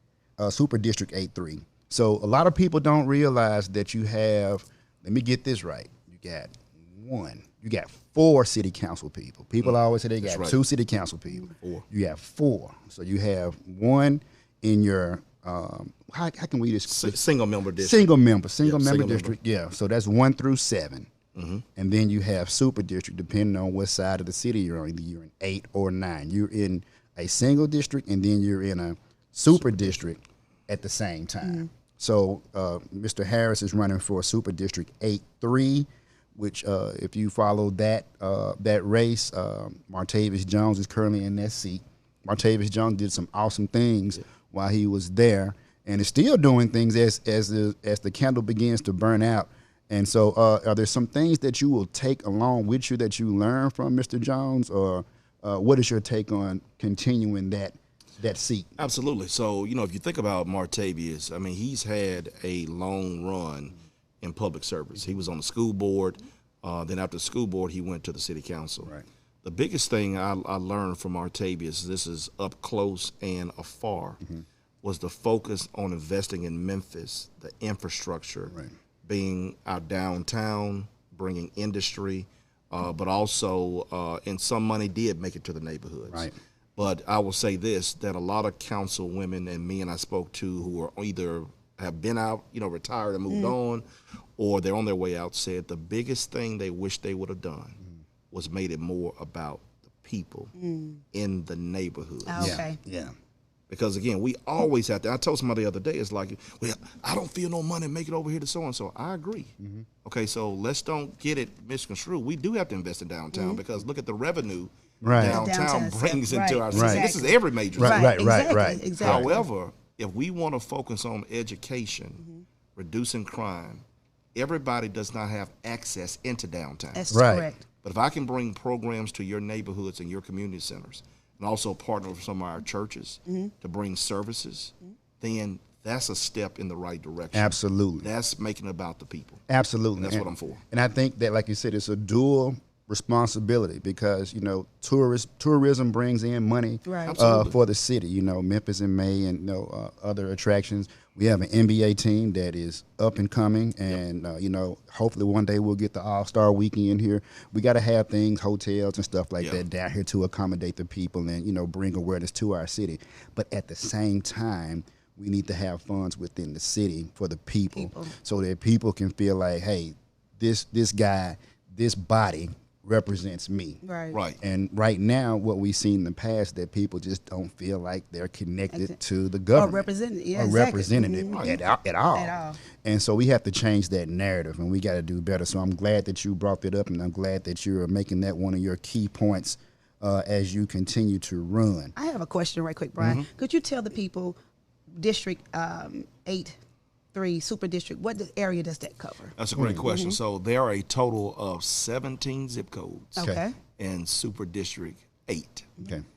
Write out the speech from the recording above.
uh, super district eight three. So a lot of people don't realize that you have. Let me get this right. You got one. You got four city council people. People always say they got right. two city council people. You have four. So you have one in your. Um, how, how can we just S- single member district. Single member, single Yeah, member single Mm-hmm. district. Yeah, so that's one through 7 and then you have super district, depending on what side of the city you're on. Either you're in eight or nine. You're in a single district, and then you're in a super, district, at the same time. So uh, Mr. Harris is running for super district eight three, which uh, if you follow that uh, that race, um, Martavis Jones is currently in that seat. Martavis Jones did some awesome things while he was there, and is still doing things as as the as the candle begins to burn out. And so, uh, are there some things that you will take along with you that you learn from Mr. Jones, or uh, what is your take on continuing that that seat? Absolutely. So, you know, if you think about Martavius, I mean, he's had a long run in public service. He was on the school board. Uh, then after the school board, he went to the city council. Right. The biggest thing I, I learned from Martavius, this is up close and afar, Mm-hmm. was the focus on investing in Memphis, the infrastructure, being our downtown, bringing industry, uh, but also, uh, and some money did make it to the neighborhoods. Right. But I will say this: that a lot of council women and men I spoke to who are either have been out, you know, retired and moved on, or they're on their way out, said the biggest thing they wish they would have done was made it more about the people in the neighborhood. Oh, Okay. Yeah. Because again, we always have to. I told somebody the other day, it's like, well, I don't feel no money making it over here to so and so. I agree. Okay, so let's don't get it misconstrued. We do have to invest in downtown because look at the revenue Right. downtown, Downtown, brings right, into our city. This is exactly. every major Right, city. right, right, exactly, right. Exactly. However, if we want to focus on education, reducing crime, everybody does not have access into downtown. That's Right. correct. But if I can bring programs to your neighborhoods and your community centers, and also partner with some of our churches to bring services, then that's a step in the right direction. Absolutely. That's making it about the people. Absolutely. That's And- what I'm for. And I think that, like you said, it's a dual responsibility because you know tourist tourism brings in money Right. uh, Absolutely. for the city. You know, Memphis in May and you know, uh, other attractions. We have an NBA team that is up and coming, and uh, you know, hopefully one day we'll get the All Star Weekend here. We got to have things, hotels and stuff like Yeah. that down here to accommodate the people and you know bring awareness to our city. But at the same time. We need to have funds within the city for the people. so that people can feel like, hey, this this guy, this body represents me. Right. Right. And right now, what we've seen in the past that people just don't feel like they're connected to the Or government represented. Yeah. or exactly. representative Mhm. at, all- at all. At all. And so we have to change that narrative and we got to do better. So I'm glad that you brought that up and I'm glad that you're making that one of your key points uh, as you continue to run. I have a question right quick, Brian. Could you tell the people, District um, Eight, Three Super District, what the area does that cover? That's a great question. So there are a total of 17 zip codes Okay. in Super District 8. Okay.